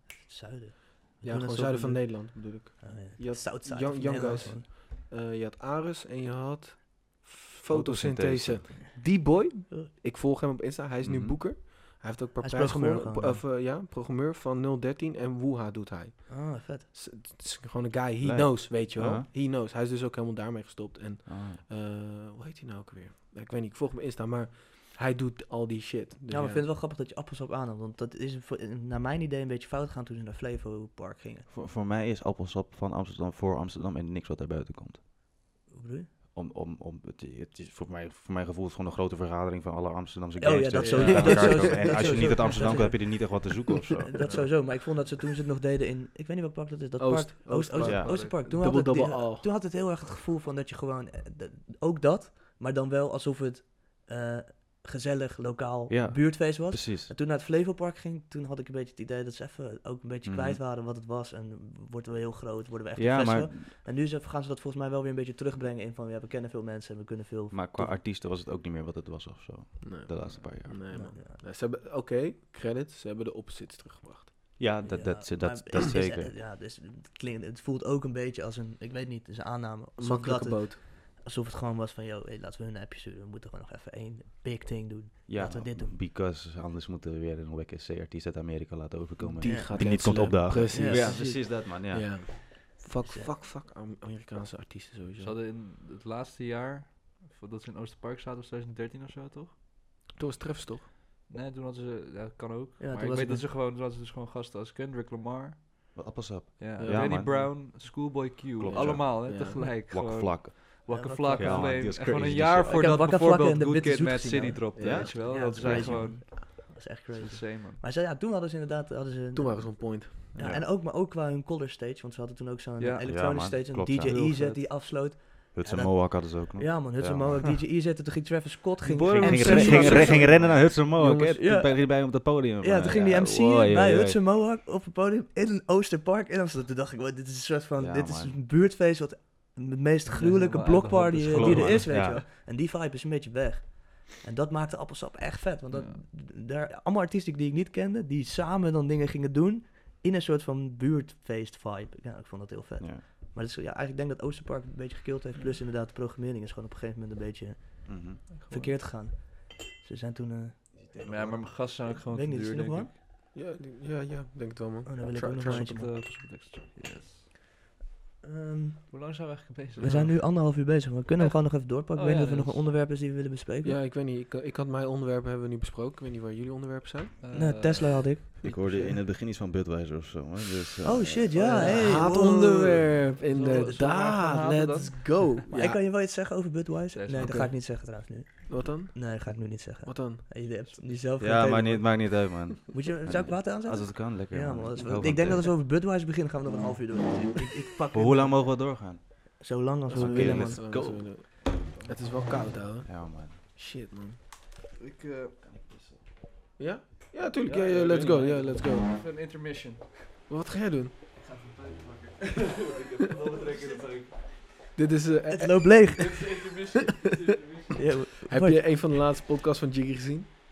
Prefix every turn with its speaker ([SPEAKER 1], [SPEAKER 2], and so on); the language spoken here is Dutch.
[SPEAKER 1] Zuiden.
[SPEAKER 2] Ja, gewoon zuiden van Nederland bedoel ik.
[SPEAKER 1] Oh
[SPEAKER 2] Je had
[SPEAKER 1] Southside
[SPEAKER 2] Young-
[SPEAKER 1] van
[SPEAKER 2] Young
[SPEAKER 1] Nederland,
[SPEAKER 2] Guys.
[SPEAKER 1] man.
[SPEAKER 2] Eh, je had Ares en je had... Fotosynthese. Die boy, ik volg hem op Insta, hij is nu
[SPEAKER 3] Mhm.
[SPEAKER 2] boeken. Hij heeft ook een
[SPEAKER 1] Hij
[SPEAKER 2] paar
[SPEAKER 1] is
[SPEAKER 2] prijzen
[SPEAKER 1] programmeur
[SPEAKER 2] gewonnen.
[SPEAKER 1] ook al,
[SPEAKER 2] Of, eh, ja, programmeur van 013 en Wuha doet hij.
[SPEAKER 1] Ah, vet.
[SPEAKER 3] Dus
[SPEAKER 2] S- Het is gewoon een guy, he
[SPEAKER 3] Leuk.
[SPEAKER 2] knows, weet je wel.
[SPEAKER 3] Aha.
[SPEAKER 2] He knows. Hij is dus ook helemaal daarmee gestopt. En
[SPEAKER 3] Ah,
[SPEAKER 2] eh, hoe heet hij nou ook weer? Ik weet niet, ik volg hem op Insta, maar hij doet al die shit. Dus
[SPEAKER 1] ja, maar ik vind het wel grappig dat je appels op aanhaalt. Want dat is voor- naar mijn idee een beetje fout gaan toen ze naar Flevo Park gingen.
[SPEAKER 3] voor, voor mij is appelsap van Amsterdam voor Amsterdam en niks wat daar buiten komt.
[SPEAKER 1] Hoe bedoel je?
[SPEAKER 3] Om, om, om, het, het is voor, mij, voor mijn gevoel is het gewoon een grote vergadering van alle Amsterdamse
[SPEAKER 1] Oh ja,
[SPEAKER 3] gangsters.
[SPEAKER 1] dat
[SPEAKER 3] die
[SPEAKER 2] sowieso-
[SPEAKER 3] bij
[SPEAKER 2] dat
[SPEAKER 3] elkaar
[SPEAKER 2] sowieso-
[SPEAKER 3] komen. En
[SPEAKER 1] dat
[SPEAKER 3] als je
[SPEAKER 1] sowieso.
[SPEAKER 3] niet uit Amsterdam
[SPEAKER 1] Dat
[SPEAKER 3] komt, heb je er niet echt wat te zoeken of zo.
[SPEAKER 1] Eh, Dat sowieso, maar ik vond dat ze toen ze het nog deden in, ik weet niet wat park dat is, dat
[SPEAKER 2] Oost-
[SPEAKER 1] park, Oost, Oost,
[SPEAKER 3] Oosterpark.
[SPEAKER 1] Oosterpark. Toen had,
[SPEAKER 2] Double
[SPEAKER 1] het, die-
[SPEAKER 2] double al.
[SPEAKER 1] toen had het heel erg het gevoel van dat je gewoon, eh, dat- ook dat, maar dan wel alsof het eh, gezellig lokaal
[SPEAKER 3] Ja.
[SPEAKER 1] buurtfeest was.
[SPEAKER 3] Precies.
[SPEAKER 1] En toen naar het Flevopark ging, toen had ik een beetje het idee dat ze even ook een beetje
[SPEAKER 3] Mhm.
[SPEAKER 1] kwijt waren wat het was. En worden we heel groot, worden we echt
[SPEAKER 3] Ja,
[SPEAKER 1] een
[SPEAKER 3] maar,
[SPEAKER 1] festival. En nu ze- gaan ze dat volgens mij wel weer een beetje terugbrengen in van, ja, we kennen veel mensen en we kunnen veel...
[SPEAKER 3] maar qua artiesten was het ook niet meer wat het was of zo.
[SPEAKER 2] Nee,
[SPEAKER 3] De laatste paar jaar.
[SPEAKER 2] nee,
[SPEAKER 1] Ja,
[SPEAKER 2] man.
[SPEAKER 1] ja.
[SPEAKER 2] Nou, ze hebben, oké, credit, ze hebben de opposites teruggebracht.
[SPEAKER 3] Ja, dat, dat,
[SPEAKER 1] Ja,
[SPEAKER 3] dat, dat,
[SPEAKER 1] maar
[SPEAKER 3] dat
[SPEAKER 1] is- is-
[SPEAKER 3] zeker.
[SPEAKER 1] ja, dus het, klinkt, het voelt ook een beetje als een, ik weet niet, het is een aanname.
[SPEAKER 2] Een
[SPEAKER 1] Alsof, dat
[SPEAKER 2] makkelijke
[SPEAKER 1] het,
[SPEAKER 2] boot.
[SPEAKER 1] alsof het gewoon was van, joh, hey, laten we hun appje sturen. We moeten gewoon nog even één big thing doen.
[SPEAKER 3] Ja,
[SPEAKER 1] Laten we dit doen.
[SPEAKER 3] because anders moeten we weer een wack SC-artiest uit Amerika laten overkomen.
[SPEAKER 2] Die
[SPEAKER 1] Ja.
[SPEAKER 2] gaat
[SPEAKER 3] Die niet komt
[SPEAKER 2] cancelen.
[SPEAKER 3] opdagen.
[SPEAKER 2] Precies.
[SPEAKER 1] Ja,
[SPEAKER 3] ja,
[SPEAKER 1] precies.
[SPEAKER 3] precies dat man, ja.
[SPEAKER 2] Ja. Fuck,
[SPEAKER 1] Dus ja.
[SPEAKER 2] fuck, fuck Am- Amerikaanse artiesten sowieso.
[SPEAKER 4] Ze hadden in het laatste jaar, voordat ze in Oosterpark zaten, was 2013 of zo, toch?
[SPEAKER 2] Toen was Treffs toch?
[SPEAKER 4] Nee, toen hadden ze, ja, dat kan ook.
[SPEAKER 1] toen
[SPEAKER 4] maar
[SPEAKER 1] was
[SPEAKER 4] ik weet
[SPEAKER 1] het-
[SPEAKER 4] dat ze gewoon, toen hadden ze dus gewoon gasten als Kendrick Lamar,
[SPEAKER 3] Wat appelsap.
[SPEAKER 4] ja,
[SPEAKER 2] Ja,
[SPEAKER 4] Danny
[SPEAKER 3] man.
[SPEAKER 4] Brown, Schoolboy Q,
[SPEAKER 3] Klopt, ja.
[SPEAKER 4] allemaal hè,
[SPEAKER 2] Ja.
[SPEAKER 4] tegelijk.
[SPEAKER 3] Wak
[SPEAKER 4] gewoon.
[SPEAKER 3] vlak.
[SPEAKER 4] Wakker
[SPEAKER 1] Ja,
[SPEAKER 4] vlak,
[SPEAKER 1] Wakka
[SPEAKER 3] Flakka. Ja,
[SPEAKER 4] alleen.
[SPEAKER 3] die
[SPEAKER 4] en
[SPEAKER 3] is
[SPEAKER 4] gewoon een
[SPEAKER 3] crazy
[SPEAKER 4] jaar
[SPEAKER 3] shit.
[SPEAKER 1] Ik
[SPEAKER 4] voordat
[SPEAKER 1] heb Wakka Flakka
[SPEAKER 4] bijvoorbeeld
[SPEAKER 1] in de
[SPEAKER 4] Good
[SPEAKER 1] Witte
[SPEAKER 4] Kid
[SPEAKER 1] Zoet
[SPEAKER 4] Mad
[SPEAKER 1] gezien,
[SPEAKER 4] City
[SPEAKER 1] hoor.
[SPEAKER 4] dropte,
[SPEAKER 3] Ja?
[SPEAKER 4] weet je wel.
[SPEAKER 1] Ja,
[SPEAKER 4] dat
[SPEAKER 1] dat
[SPEAKER 4] is
[SPEAKER 1] is
[SPEAKER 4] eigenlijk
[SPEAKER 1] crazy,
[SPEAKER 4] gewoon
[SPEAKER 1] Dat is echt
[SPEAKER 4] dat
[SPEAKER 1] crazy.
[SPEAKER 4] is insane, man.
[SPEAKER 1] Maar ze, ja, toen hadden ze inderdaad... Hadden ze
[SPEAKER 2] Toen waren ze on point.
[SPEAKER 1] Ja,
[SPEAKER 3] Ja.
[SPEAKER 1] en ook, maar ook qua hun color stage, want ze hadden toen ook zo'n
[SPEAKER 4] Ja.
[SPEAKER 3] Ja,
[SPEAKER 1] elektronische
[SPEAKER 3] man,
[SPEAKER 1] stage, een
[SPEAKER 3] klopt,
[SPEAKER 1] DJ
[SPEAKER 3] ja.
[SPEAKER 4] Heel
[SPEAKER 1] EZ
[SPEAKER 4] vet.
[SPEAKER 1] E die afsloot.
[SPEAKER 3] Hudson
[SPEAKER 1] Ja, dat-
[SPEAKER 3] Mohawk hadden ze ook nog.
[SPEAKER 1] Ja man, Hudson
[SPEAKER 3] Ja, man.
[SPEAKER 1] Mohawk, DJ EZ, en E toen ging Travis Scott ging,
[SPEAKER 4] Boy,
[SPEAKER 3] Ging,
[SPEAKER 4] Borum
[SPEAKER 1] MC
[SPEAKER 3] ging, ging,
[SPEAKER 1] was-
[SPEAKER 3] ging- ging rennen naar Hudson Mohawk.
[SPEAKER 1] Jongens,
[SPEAKER 3] hè? Toen
[SPEAKER 1] ja.
[SPEAKER 3] ben ik bij hem op het podium.
[SPEAKER 1] Ja, toen ging die MC
[SPEAKER 3] wow, jee,
[SPEAKER 1] bij
[SPEAKER 3] jee.
[SPEAKER 1] Hudson Mohawk op het podium in een Oosterpark in Amsterdam. Toen dacht ik, wow, dit is een soort van,
[SPEAKER 3] Ja,
[SPEAKER 1] dit is
[SPEAKER 3] man.
[SPEAKER 1] een buurtfeest wat het meest
[SPEAKER 4] is
[SPEAKER 1] gruwelijke
[SPEAKER 4] helemaal uit de hand,
[SPEAKER 1] blokparty
[SPEAKER 4] dus
[SPEAKER 1] eh,
[SPEAKER 3] geloof
[SPEAKER 1] die
[SPEAKER 3] me.
[SPEAKER 1] er is, weet
[SPEAKER 3] Ja.
[SPEAKER 1] je wel. En die vibe is een beetje weg. En dat maakte Appelsap echt vet, want dat, daar, allemaal artiesten die ik niet kende, die samen dan dingen gingen doen in een soort van buurtfeest vibe. Ja, ik vond dat heel vet.
[SPEAKER 3] Ja.
[SPEAKER 1] Maar dat is, ja, eigenlijk denk ik dat Oosterpark een beetje gekild heeft. Plus inderdaad, de programmering is gewoon op een gegeven moment een beetje
[SPEAKER 3] Mhm.
[SPEAKER 1] verkeerd gegaan. Ze zijn toen... eh,
[SPEAKER 4] Maar ja, maar mijn gasten zijn ook gewoon
[SPEAKER 1] weet
[SPEAKER 4] te
[SPEAKER 1] niet, is
[SPEAKER 4] duur,
[SPEAKER 1] die
[SPEAKER 4] denk
[SPEAKER 1] nog
[SPEAKER 4] ik.
[SPEAKER 1] warm?
[SPEAKER 2] Ja, die- ja, ja, denk het wel man.
[SPEAKER 1] Oh, dan wil ik
[SPEAKER 2] Tra-
[SPEAKER 1] ook nog
[SPEAKER 2] tra-
[SPEAKER 1] wel
[SPEAKER 4] Pas op
[SPEAKER 1] eentje
[SPEAKER 4] het,
[SPEAKER 1] maken.
[SPEAKER 4] eh, pas op het extra. Yes.
[SPEAKER 1] Ehm,
[SPEAKER 4] Hoe lang zijn we eigenlijk bezig?
[SPEAKER 1] we zijn nu anderhalf uur bezig, maar we kunnen hem gewoon nog even doorpakken.
[SPEAKER 4] Oh,
[SPEAKER 1] ik weet
[SPEAKER 4] ja,
[SPEAKER 1] niet of er
[SPEAKER 4] dat
[SPEAKER 1] nog een
[SPEAKER 4] is-
[SPEAKER 1] onderwerp is die we willen bespreken.
[SPEAKER 2] Ja, ik weet niet. Ik, ik had mijn onderwerpen hebben we nu besproken. Ik weet niet waar jullie onderwerpen zijn.
[SPEAKER 4] eh,
[SPEAKER 1] Nou, Tesla had ik.
[SPEAKER 3] Ik hoorde in het begin iets van Budweiser of zo. hè, Dus, eh,
[SPEAKER 1] Oh shit, ja.
[SPEAKER 2] Eh,
[SPEAKER 1] hey,
[SPEAKER 2] haat
[SPEAKER 1] wow.
[SPEAKER 2] onderwerp,
[SPEAKER 4] zullen we maar gaan
[SPEAKER 2] inderdaad.
[SPEAKER 4] haten
[SPEAKER 2] Let's go.
[SPEAKER 1] Maar
[SPEAKER 2] Ja,
[SPEAKER 1] ik kan je wel iets zeggen over Budweiser.
[SPEAKER 4] Tesla.
[SPEAKER 1] Nee, dat
[SPEAKER 2] Oké.
[SPEAKER 1] ga ik niet zeggen trouwens nu.
[SPEAKER 2] Wat dan?
[SPEAKER 1] Nee, dat ga ik nu niet zeggen.
[SPEAKER 2] Wat dan?
[SPEAKER 1] Hey, Je hebt nu zelf geen
[SPEAKER 3] Ja,
[SPEAKER 1] thema,
[SPEAKER 3] maar niet, maakt niet uit, man.
[SPEAKER 1] man. Moet je, zou ik water
[SPEAKER 3] Als
[SPEAKER 1] aanzetten?
[SPEAKER 3] het kan, lekker.
[SPEAKER 1] Ja,
[SPEAKER 3] man.
[SPEAKER 1] man. dat is-
[SPEAKER 3] Ik hou
[SPEAKER 1] ik denk
[SPEAKER 3] van
[SPEAKER 1] dat
[SPEAKER 3] thee.
[SPEAKER 1] als we over Budweiser beginnen, gaan we nog een half uur door. Ik, ik, ik pak
[SPEAKER 3] Maar
[SPEAKER 1] het
[SPEAKER 3] Hoe lang mogen we doorgaan?
[SPEAKER 1] Zo lang als we
[SPEAKER 3] Oké,
[SPEAKER 1] willen, man.
[SPEAKER 3] let's
[SPEAKER 2] man.
[SPEAKER 3] go.
[SPEAKER 2] Het is wel koud, ouwe.
[SPEAKER 3] Ja, man.
[SPEAKER 2] Shit, man.
[SPEAKER 4] Ik,
[SPEAKER 2] Ja? Ja, tuurlijk.
[SPEAKER 4] Ja,
[SPEAKER 2] Ja, ja,
[SPEAKER 4] ja,
[SPEAKER 2] let's
[SPEAKER 4] doe
[SPEAKER 2] go.
[SPEAKER 4] je
[SPEAKER 2] Ja,
[SPEAKER 4] maar.
[SPEAKER 2] let's go.
[SPEAKER 4] even een intermission.
[SPEAKER 2] Wat ga jij
[SPEAKER 4] Ik
[SPEAKER 2] doen?
[SPEAKER 4] heb een pakken. ik heb een pakken.
[SPEAKER 2] Dit is, eh,
[SPEAKER 1] Het
[SPEAKER 2] eh,
[SPEAKER 1] loopt leeg. Ja,
[SPEAKER 2] heb
[SPEAKER 1] wat?
[SPEAKER 2] je een van de laatste podcasts van Jiggy gezien?